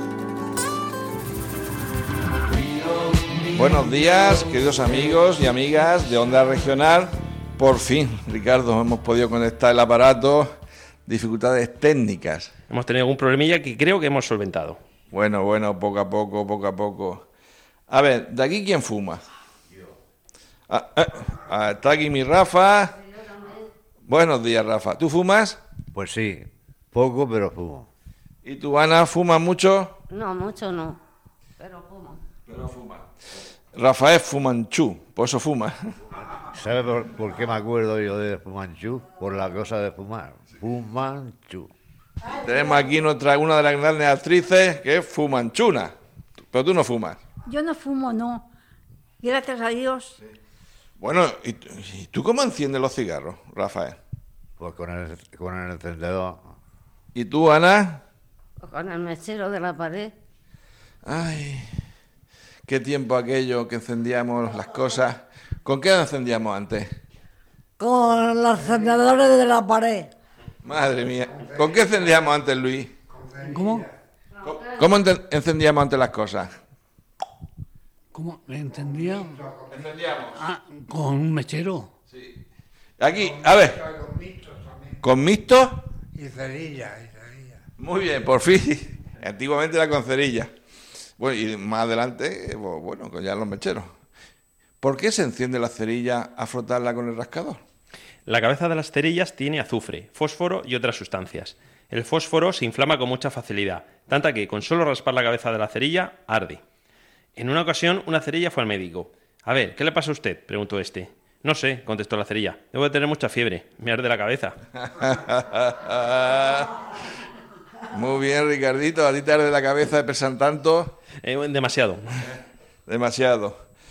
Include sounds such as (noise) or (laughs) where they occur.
Buenos días, queridos amigos y amigas de Onda Regional. Por fin, Ricardo, hemos podido conectar el aparato. Dificultades técnicas. Hemos tenido algún problemilla que creo que hemos solventado. Bueno, bueno, poco a poco, poco a poco. A ver, ¿de aquí quién fuma? Ah, ah, ah, está aquí mi Rafa. Buenos días, Rafa. ¿Tú fumas? Pues sí, poco pero fumo. ¿Y tú, Ana, fumas mucho? No, mucho no, pero fumo. Pero fuma. Rafa es fumanchú, por eso fuma. (laughs) ¿Sabes por, por qué me acuerdo yo de Fumanchu? Por la cosa de fumar. Fumanchu. Tenemos aquí nuestra, una de las grandes actrices que es fumanchuna. Pero tú no fumas. Yo no fumo, no. Gracias a Dios. Bueno, ¿y, tú- y tú cómo enciendes los cigarros, Rafael? Pues con el, con el encendedor. ¿Y tú, Ana? Con el mechero de la pared. Ay, qué tiempo aquello que encendíamos las cosas. ¿Con qué encendíamos antes? con los encendedores de la pared. Madre mía. ¿Con qué encendíamos antes, Luis? ¿Cómo? ¿Cómo- ¿Cómo ente- encendíamos antes las cosas? ¿Cómo? ¿Entendía? Ah, con un mechero. Aquí, a ver. ¿Con mixtos? Y cerilla, y cerilla. Muy bien, por fin. (laughs) Antiguamente era con cerilla. Bueno, y más adelante, eh, bu- bueno, con ya los mecheros. ¿Por qué se enciende la cerilla a frotarla con el rascador? (laughs) La cabeza de las cerillas tiene azufre, fósforo y otras sustancias. El fósforo se inflama con mucha facilidad, tanta que con solo raspar la cabeza de la cerilla arde. En una ocasión, una cerilla fue al médico. A ver, ¿qué le pasa a usted? preguntó este. No sé, contestó la cerilla. Debo de tener mucha fiebre. Me arde la cabeza. (laughs) Muy bien, Ricardito. A ti te arde la cabeza de pesar tanto. Eh, demasiado. Demasiado.